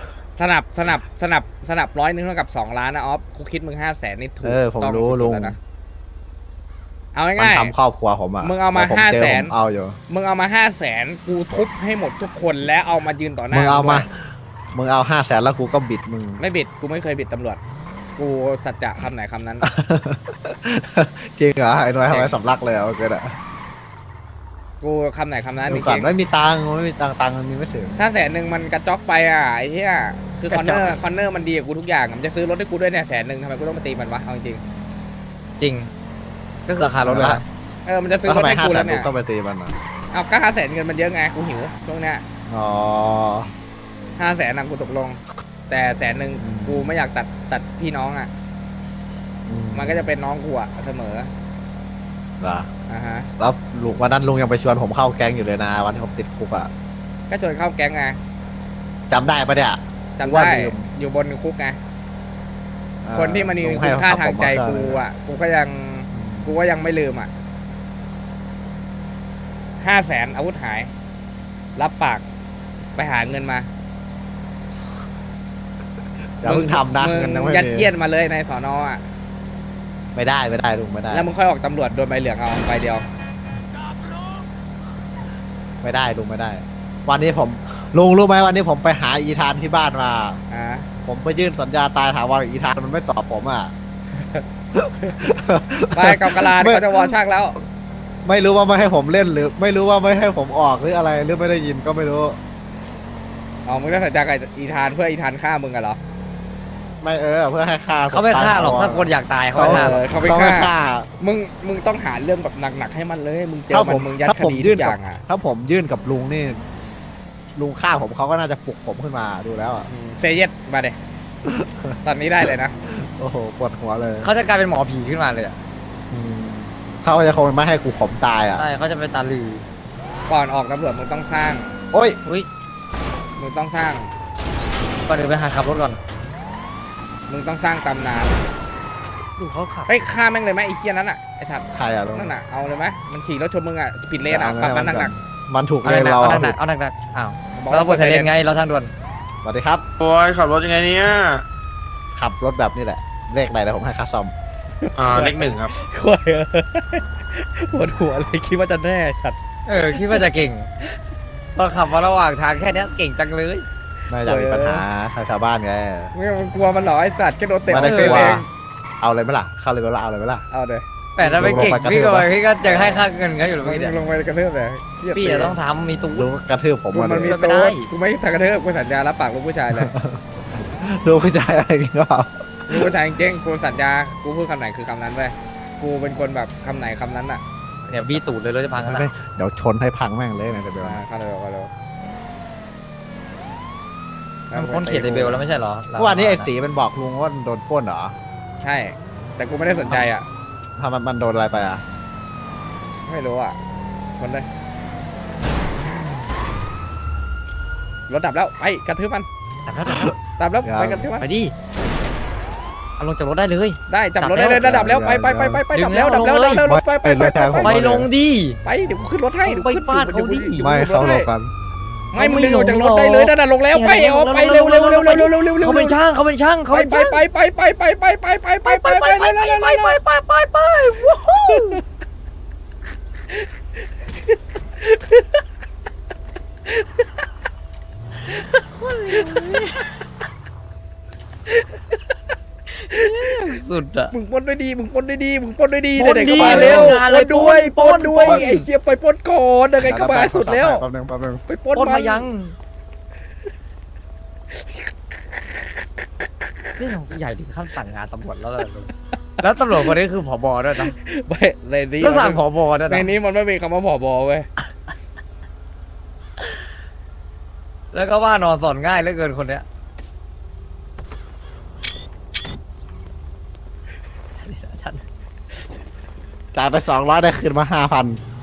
สนับสนับสนับสนับร้อยหนึงเท่ากับสองล้านนะออฟกูคิดมึงห้าแสนนี่ถูกเออผมต้องรู้สุดๆลุงแล้วนะ เอามันง่ายทำครอบครัวผมอะมึงเอามาผห้าเจอแสนผมเอาอยู่ๆมึงเอามาห้าแสนกูทุบให้หมดทุกคนแล้วเอามายืนต่อหน้ามึงเอามาด้วยมึงเอาห้าแสนแล้วกูก็บิดมึงไม่บิดกูไม่เคยบิดตำรวจ กูสัจจะคำไหนคำนั้น จริงเหรอไอ้น้อยจริทำงไมสำลักเลยเหรอเกิดอะกูคำไหนคำนั้นจดูริก่อนงไม่มีตังค์ไม่มีตังค์ตังค์มันมีไม่ถึงๆถ้าแสนหนึ่งมันกระจอกไปอะไอ้เหี้ยคือกคอระนจเนอกอร์คอนเนอร์มันดีกับกูทุกอย่างมันจะซื้อรถให้กูด้วยเนี่ยแสนหนึ่งทำไมกูต้องมาตีมันวะเอาจริงจริง ก็คือราคารถเลยนะๆเออมันจะซื้อแล้วรทำถไมให้ห้ากูแสแล้นวลุเนี่งยต้องไปตีมันอะเอาก็ห้าแสนเงินมันเยอะไงกูหิวช่วงเนี้ยอ๋อ ห้าแสนนะกูตกลง แต่แสนหนึ่งกูไม่อยากตัดตัดพี่น้องอะ อืมันก็จะเป็นน้องกูอะเสมอเหรออ่าฮะแล้วลุงวันนั้นลุงยังไปชวนผมเข้าแก๊งอยู่เลยนะ วันที่ผมติดคุกอะก็ชวนเข้าแก๊งไงจำได้ปะเนี่ย จำว่าได้ลืม อยู่บนคุกไงเอ่อคนที่มันมีลุคุณค่าเขทางใจผมมกูเคยอะกูก็ยัง กูก็ยังไม่ลืมอะห้าแสนอาวุธหาย รับปากไปหาเงินมาอย่าเพิ่งทำนะมึเงินยังไม่ยัดมีเยียดมาเลยในสอนออะ ไม่ได้ไม่ได้ลุงไม่ได้ แล้วมึงค่อยออกตำรวจโดนใบเหลืองเอาใบเดียว ไม่ได้ลุงไม่ได้ วันนี้ผมลุงรู้ไหมวันนี้ผมไปหาอีธานที่บ้านมาอ่าผมไปยื่นสัญญาตายถามว่าอีธานมันไม่ตอบผมอะ ไปกับกะลาไม่เขาจะวอชักแล้ว ไม่รู้ว่าไม่ให้ผมเล่นหรือ ไม่รู้ว่าไม่ให้ผมออกหรืออะไรหรือไม่ได้ยินก็ไม่รู้อ๋อมึงได้สัญญากับอีธานเพื่ออีธานฆ่ามึงกันเหรอไม่เออเพื่อให้ฆ่าเขาไม่ฆ่าหรอกผมตถ้ายคนอยากตายเขาเขาไม่ฆ่าหรอกเขาไปเขาไม่ฆ่าฆ่า มึงมึงต้องหาเรื่องแบบหนักๆให้มันเลย มึงเจอถ้ามัผนมมึงยัดถ้าคผมดียื่ทุนกอกับย่างอะถ้าผมยื่นกับลุงนี่ ลุงฆ่าผมเขาก็น่าจะปลุกผมขึ้นมาดูแล้วอะเซเยสมาเดตอนนี้ได้เลยนะ โอ้โหปวดหัวเลยเขาจะกลายเป็นหมอผีขึ้นมาเลยอะอืมเขาจะคงไม่ให้กูผมตายอะ ใช่เขาจะเป็นตาลือ ก่อนออกตำรวจมึงต้องสร้างโอ้ยอุ้ยมึงต้องสร้างก่อนอื่นไปหาขับรถก่อนมึงต้องสร้างตำนานดูเขาขับเฮ้ยฆ่าแม่งเลยไหมไอ้เคียนั้นอะไอ้สัตว์ใครอะลุงนั่นน่ะเอาเลยไหมมันขี่รถชนมึงอะผิดเลนอะเอาปรับเอามันหนักมันถูกเอาเลนหนักเราๆเอาอะหนักๆเอาหนักๆอ้าวๆบอกเราว่าเปิดไซเรนไงเราทางด่วนสวัสดีครับโอ้ยขับรถยังไงเนี่ยขับรถแบบนี้แหละ เลขไหนเดี๋ยวผมให้ค่าซ่อมอ่าเลขหนึ่งครับโคุยเออปวดหัวเลยคิดว่าจะแน่สัตว์เออคิดว่าจะเก่งตอนขับมาระหว่างทางแค่เนี้ยเก่งจังเลยไม่อยากมีปัญหาทางชาวบ้านไงไม่มันกลัวมันเหรอไอ้สัตว์แค่โดนเตะไม่ได้เฟกรลัวเองเอาเลยไหมล่ะเข้าเลยไหมล่ะเอาเลยไหมล่ะเอาเลยแต่ถ้าไม่เก่งลงไปกระทืบพี่ก็ปะพี่ก็จะให้ค่าเงินเขาอยู่หรือมึไม่งเนี่ยลงไปกระเทืบเลยเหี้ยพี่เตะจะต้องทำมีตู้ลุงกระทืบผมกูมามันเลมียไม่ได้โต๊ะกูไม่ทางกระเทืบกูสัญญารับปากลูกผู้ชายเลยลุงผู้ชายอะไรกันก็เปล่าลู กผู้ชายจริงๆกูสัญญา กูพูดคำไหนคือคำนั้นเว้ยกูเป็นคนแบบคำไหนคำนั้นอะเนี่ยบี้ตูดเลยรถจะพังกันไม่นะเดี๋ยวชนให้พังแม่งเลยนะเดี๋ยวมาเข้าเลยเข้าเลยมันพ้นเขตไอเบลแล้วไม่ใช่เหรอเมื่อวานนี้ไอ้ตีมันบอกลุงว่าโดนปล้นเหรอ ใช่ แต่กูไม่ได้สนใจอะทำไมมันโดนอะไรไปอะ ไม่รู้อะคนเลยรถดับแล้ว ไปกระทืบมันดับแล้วดับแล้วไปกระทืบมันไปดิ เอาลงจากรถได้เลย ได้จับรถได้เลยดับแล้วไปไปไปไปไปดึดับงแล้แล้ววดับแล้วลงเลยดับแล้วรถไปไปไปไปผมไปเลยลงดิไปเดี๋ยวกูขึ้นรถให้เดี๋ยวไปขึ้นฟาดเขาดิดี๋ยวไม่ขึ้นรเข้าถโลให้กันไม่มึงดึงออกจากรถได้เลยนั่นน่ะลงแล้วไปเอาไปเร็วเร็วเร็วเร็วเร็วเร็วเร็วเร็วเขาเป็นช่างเขาเป็นช่างเขาไปเป็นไปช่างไปไปไปไปไปไปไปไปไปไปไปไปไปไปไปไปไปวู้ฮู้ สุดอะมึงปล้นด้วยดีมึงปล้นด้วยดีมึงปล้นด้วยดีปล้นเด็กดีก็มาเร็วงานเลยปล้นด้วยปปล้ล้นนด้วยปล้นไอ้เหี้ยไปปล้นก่อนยังไงก็มาสุดแล้วแป๊บนึงแป๊บนึงไปปล้นปล้นมัมานยังนี่ของกูใหญ่ถึงขั้นสั่งงานตำรวจแล้วเลยแล้วตำรวจคนนี้คือผบด้วยนะไปในนี้แล้วสั่งผบด้วยในนะนี้มันไม่มีคำว่าผอบอเว้ยแล้วก็ว่านอนสอนง่ายเหลือเกินคนเนี้ย จ่ายไปสองร้อยได้คืนมาห้าพัน